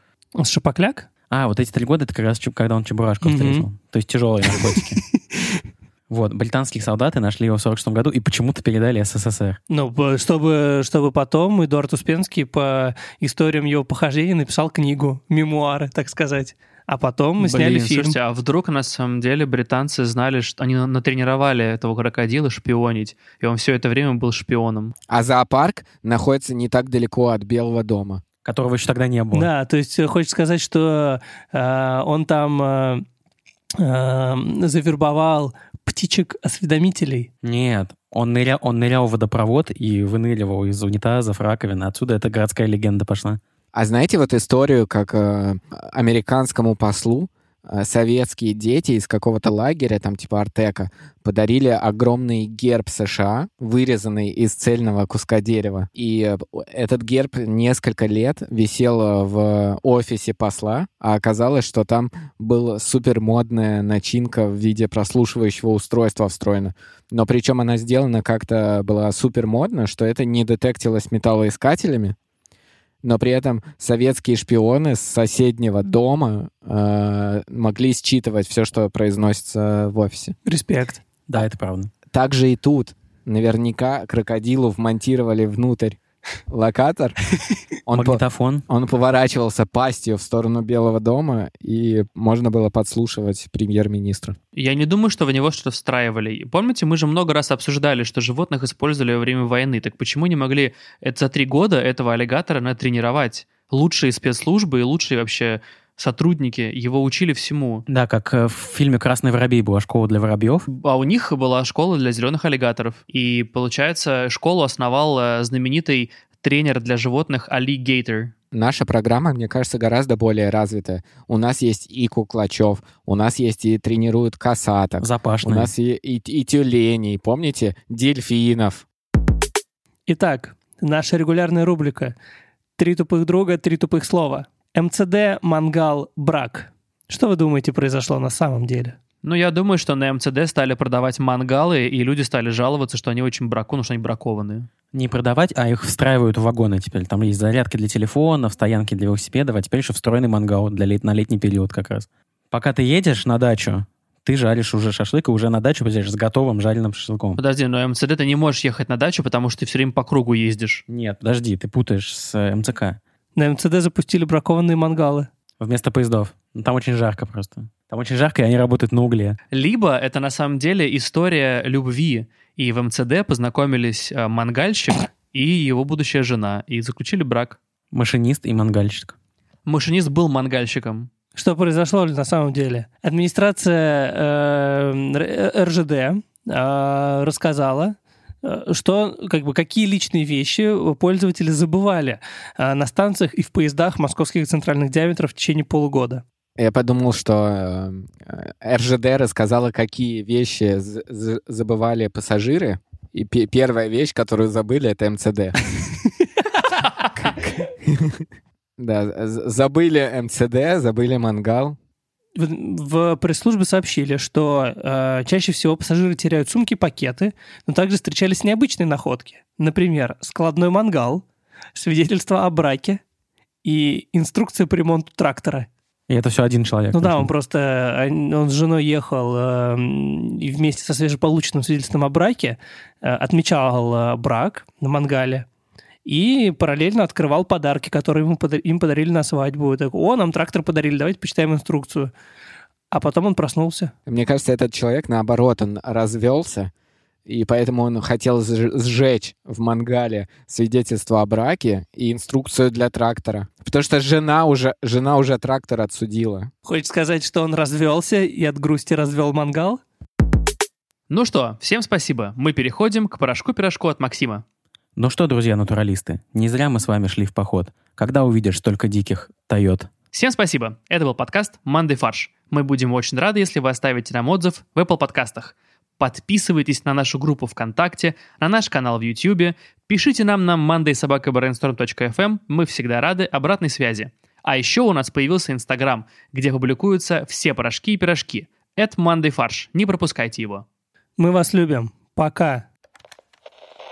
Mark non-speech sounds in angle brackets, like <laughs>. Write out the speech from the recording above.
С Шапокляк? А, вот эти три года, это как раз чу- когда он Чебурашку Мгм. встретил. То есть тяжелые наркотики. <laughs> Вот, британских солдаты нашли его в 46 году и почему-то передали СССР. Ну, б- чтобы, чтобы потом Эдуард Успенский по историям его похождения написал книгу, мемуары, так сказать. А потом мы сняли Блин, фильм. Слушайте, а вдруг на самом деле британцы знали, что они на- натренировали этого крокодила шпионить, и он все это время был шпионом. А зоопарк находится не так далеко от Белого дома. Которого еще тогда не было. Да, то есть э, хочется сказать, что э, он там э, э, завербовал птичек-осведомителей. Нет, он нырял, он нырял в водопровод и выныривал из унитазов, раковин. Отсюда эта городская легенда пошла. А знаете вот историю, как э, американскому послу э, советские дети из какого-то лагеря, там типа Артека, подарили огромный герб США, вырезанный из цельного куска дерева. И э, этот герб несколько лет висел э, в офисе посла, а оказалось, что там была супермодная начинка в виде прослушивающего устройства встроена. Но причем она сделана как-то была супермодно, что это не детектилось металлоискателями, но при этом советские шпионы с соседнего дома э, могли считывать все, что произносится в офисе. Респект. Да, это правда. Также и тут. Наверняка крокодилу вмонтировали внутрь <laughs> локатор. Он, по- Магнитофон. он поворачивался пастью в сторону Белого дома, и можно было подслушивать премьер-министра. Я не думаю, что в него что-то встраивали. И Помните, мы же много раз обсуждали, что животных использовали во время войны. Так почему не могли это за три года этого аллигатора натренировать? Лучшие спецслужбы и лучшие вообще сотрудники его учили всему. Да, как э, в фильме «Красный воробей» была школа для воробьев. А у них была школа для зеленых аллигаторов. И, получается, школу основал э, знаменитый тренер для животных Али Гейтер. Наша программа, мне кажется, гораздо более развитая. У нас есть и куклачев, у нас есть и тренируют касаток, у Запашная. нас и, и, и тюленей, помните? Дельфинов. Итак, наша регулярная рубрика «Три тупых друга, три тупых слова». МЦД, мангал, брак. Что вы думаете произошло на самом деле? Ну, я думаю, что на МЦД стали продавать мангалы, и люди стали жаловаться, что они очень бракованные, что они бракованные. Не продавать, а их встраивают в вагоны теперь. Там есть зарядки для телефонов, стоянки для велосипедов, а теперь еще встроенный мангал для лет, на летний период как раз. Пока ты едешь на дачу, ты жаришь уже шашлык, и уже на дачу приезжаешь с готовым жареным шашлыком. Подожди, но МЦД ты не можешь ехать на дачу, потому что ты все время по кругу ездишь. Нет, подожди, ты путаешь с э, МЦК. На МЦД запустили бракованные мангалы. Вместо поездов. Ну, Там очень жарко просто. Там очень жарко, и они работают на угле. Либо это на самом деле история любви, и в МЦД познакомились э, мангальщик и его будущая жена, и заключили брак. Машинист и мангальщик. Машинист был мангальщиком. Что произошло на самом деле? Администрация э, Р- РЖД э, рассказала, э, что, как бы, какие личные вещи пользователи забывали э, на станциях и в поездах московских центральных диаметров в течение полугода. Я подумал, что э, э, РЖД рассказала, какие вещи з- з- забывали пассажиры. И пе- первая вещь, которую забыли, это МЦД. Да, з- забыли МЦД, забыли мангал. В, в пресс-службе сообщили, что э, чаще всего пассажиры теряют сумки и пакеты, но также встречались необычные находки. Например, складной мангал, свидетельство о браке и инструкция по ремонту трактора. И это все один человек. Ну да, Очень. он просто э, он с женой ехал э, и вместе со свежеполученным свидетельством о браке э, отмечал э, брак на мангале и параллельно открывал подарки, которые ему пода- им подарили на свадьбу. И Так, О, нам трактор подарили, давайте почитаем инструкцию. А потом он проснулся. Мне кажется, этот человек, наоборот, он развелся, и поэтому он хотел сж- сжечь в мангале свидетельство о браке и инструкцию для трактора. Потому что жена уже, жена уже трактор отсудила. Хочешь сказать, что он развелся и от грусти развел мангал? Ну что, всем спасибо. Мы переходим к порошку-пирожку от Максима. Ну что, друзья натуралисты, не зря мы с вами шли в поход. Когда увидишь столько диких Тойот? Всем спасибо. Это был подкаст «Манды фарш». Мы будем очень рады, если вы оставите нам отзыв в Apple подкастах. Подписывайтесь на нашу группу ВКонтакте, на наш канал в YouTube, пишите нам на mondaysobakabrainstorm.fm, эм. мы всегда рады обратной связи. А еще у нас появился Инстаграм, где публикуются все порошки и пирожки. Это «Манды фарш», не пропускайте его. Мы вас любим. Пока.